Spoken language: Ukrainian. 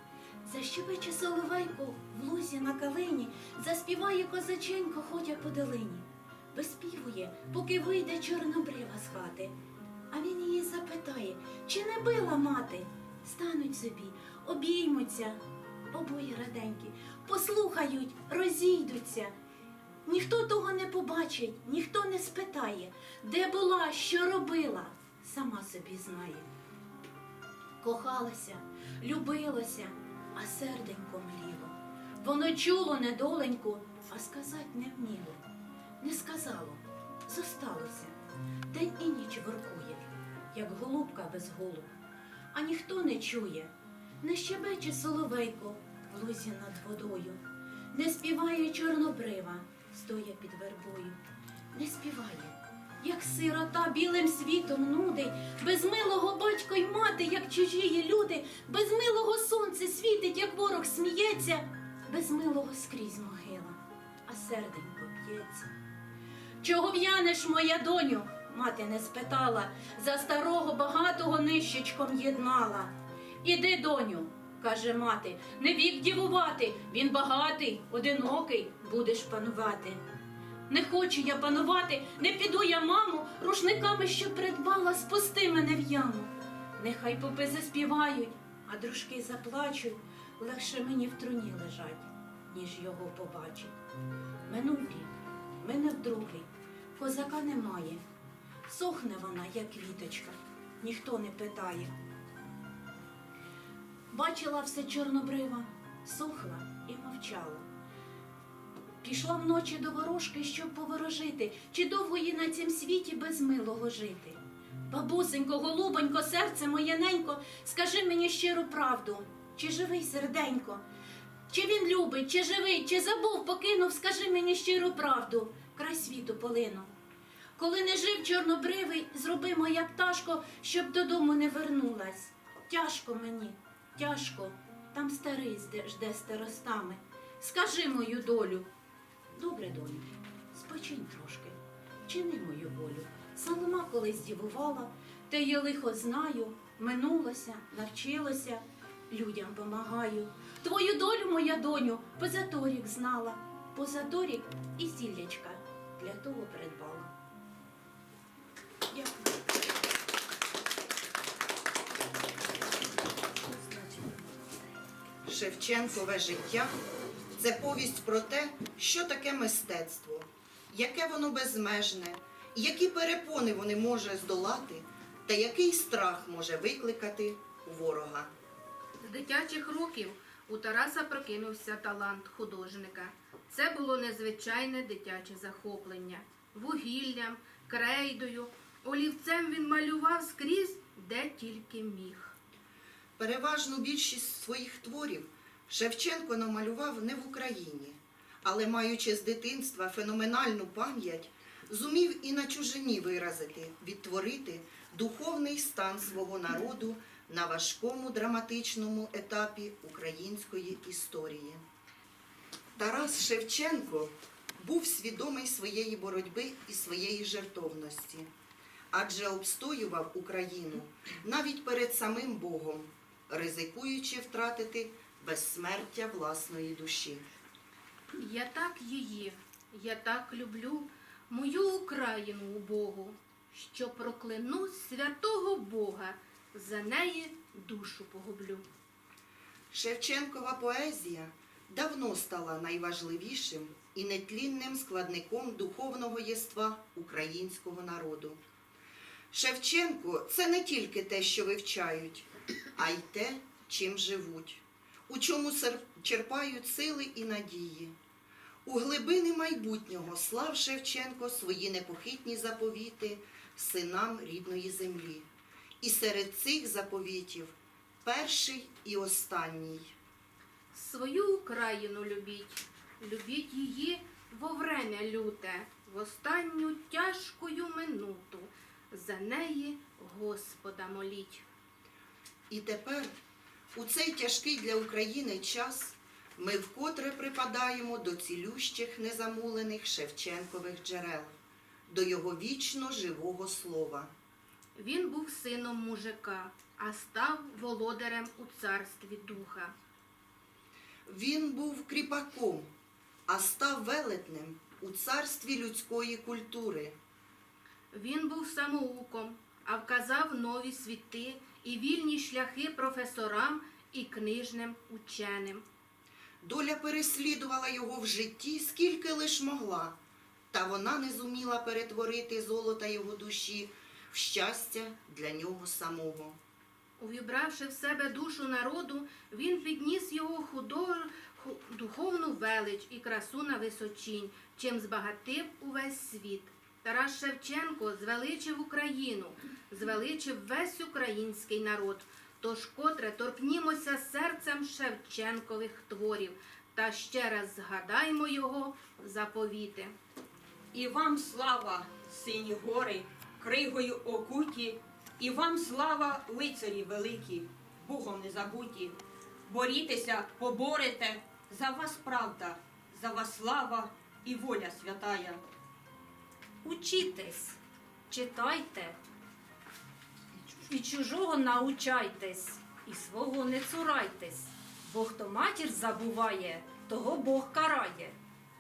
Защебече соловейко в лузі на калині, заспіває козаченько, ходя по долині. Виспівує, поки вийде чорнобрива з хати. А він її запитає, чи не била мати? Стануть собі, обіймуться, обоє раденькі, послухають, розійдуться. Ніхто того не побачить, ніхто не спитає, де була, що робила, сама собі знає. Кохалася, любилася, а серденько мліло. Воно чуло недоленьку, а сказать не вміло. Не сказало, зосталося. День і ніч воркує, як голубка без голуб. А ніхто не чує, не щебече соловейко в лузі над водою, не співає чорнобрива, стоя під вербою, не співає, як сирота білим світом нудить, без милого батько й мати, як чужії люди, без милого сонце світить, як ворог сміється, без милого скрізь могила, а серденько б'ється. Чого в'янеш, моя доню? Мати не спитала, за старого багатого нищечком єднала. Іди, доню, каже мати, не вік дівувати, він багатий, одинокий, будеш панувати. Не хочу я панувати, не піду я, маму, рушниками, що придбала, спусти мене в яму. Нехай попи заспівають, а дружки заплачуть, легше мені в труні лежать, ніж його побачить. Минув рік, минув другий, козака немає. Сохне вона, як квіточка, ніхто не питає. Бачила все чорнобрива, сохла і мовчала. Пішла вночі до ворожки, щоб поворожити, чи довго їй на цім світі без милого жити. Бабусенько, голубонько, серце моє ненько, скажи мені щиру правду, чи живий серденько, чи він любить, чи живий, чи забув, покинув, скажи мені щиру правду, край світу полину. Коли не жив чорнобривий, зроби моя пташко, щоб додому не вернулась. Тяжко мені, тяжко, там старий жде старостами. Скажи мою долю. Добре, доню, спочинь трошки, чини мою волю. Салома колись дівувала, те я лихо знаю, минулося, навчилося, людям помагаю. Твою долю, моя доню, позаторік знала, позаторік і зіллячка для того придбала. Дякую. Шевченкове життя це повість про те, що таке мистецтво, яке воно безмежне, які перепони вони може здолати, та який страх може викликати у ворога. З дитячих років у Тараса прокинувся талант художника. Це було незвичайне дитяче захоплення. Вугіллям, крейдою, олівцем він малював скрізь, де тільки міг. Переважну більшість своїх творів Шевченко намалював не в Україні, але маючи з дитинства феноменальну пам'ять, зумів і на чужині виразити, відтворити духовний стан свого народу на важкому драматичному етапі української історії. Тарас Шевченко був свідомий своєї боротьби і своєї жертовності, адже обстоював Україну навіть перед самим Богом, ризикуючи втратити безсмертя власної душі. Я так її, я так люблю мою Україну убогу, що прокляну святого Бога, за неї душу погублю. Шевченкова поезія давно стала найважливішим і нетлінним складником духовного єства українського народу. Шевченко це не тільки те, що вивчають, а й те, чим живуть, у чому черпають сили і надії. У глибини майбутнього слав Шевченко свої непохитні заповіти синам рідної землі. І серед цих заповітів перший і останній. Свою Україну любіть, любіть її во время люте, в останню тяжкою минуту. За неї Господа моліть. І тепер, у цей тяжкий для України час, ми вкотре припадаємо до цілющих незамулених Шевченкових джерел, до його вічно живого слова. Він був сином мужика, а став володарем у царстві духа. Він був кріпаком, а став велетнем у царстві людської культури. Він був самоуком, а вказав нові світи і вільні шляхи професорам і книжним ученим. Доля переслідувала його в житті скільки лиш могла, та вона не зуміла перетворити золота його душі в щастя для нього самого. Увібравши в себе душу народу, він підніс його худо... духовну велич і красу на височінь, чим збагатив увесь світ. Тарас Шевченко звеличив Україну, звеличив весь український народ. Тож котре торкнімося серцем Шевченкових творів та ще раз згадаймо його заповіти. І вам слава, сині гори, кригою окуті, і вам слава, лицарі великі, Богом не забуті. Борітеся, поборете, за вас правда, за вас слава і воля святая. Учітесь, читайте, і чужого научайтесь, і свого не цурайтесь, бо хто матір забуває, того Бог карає.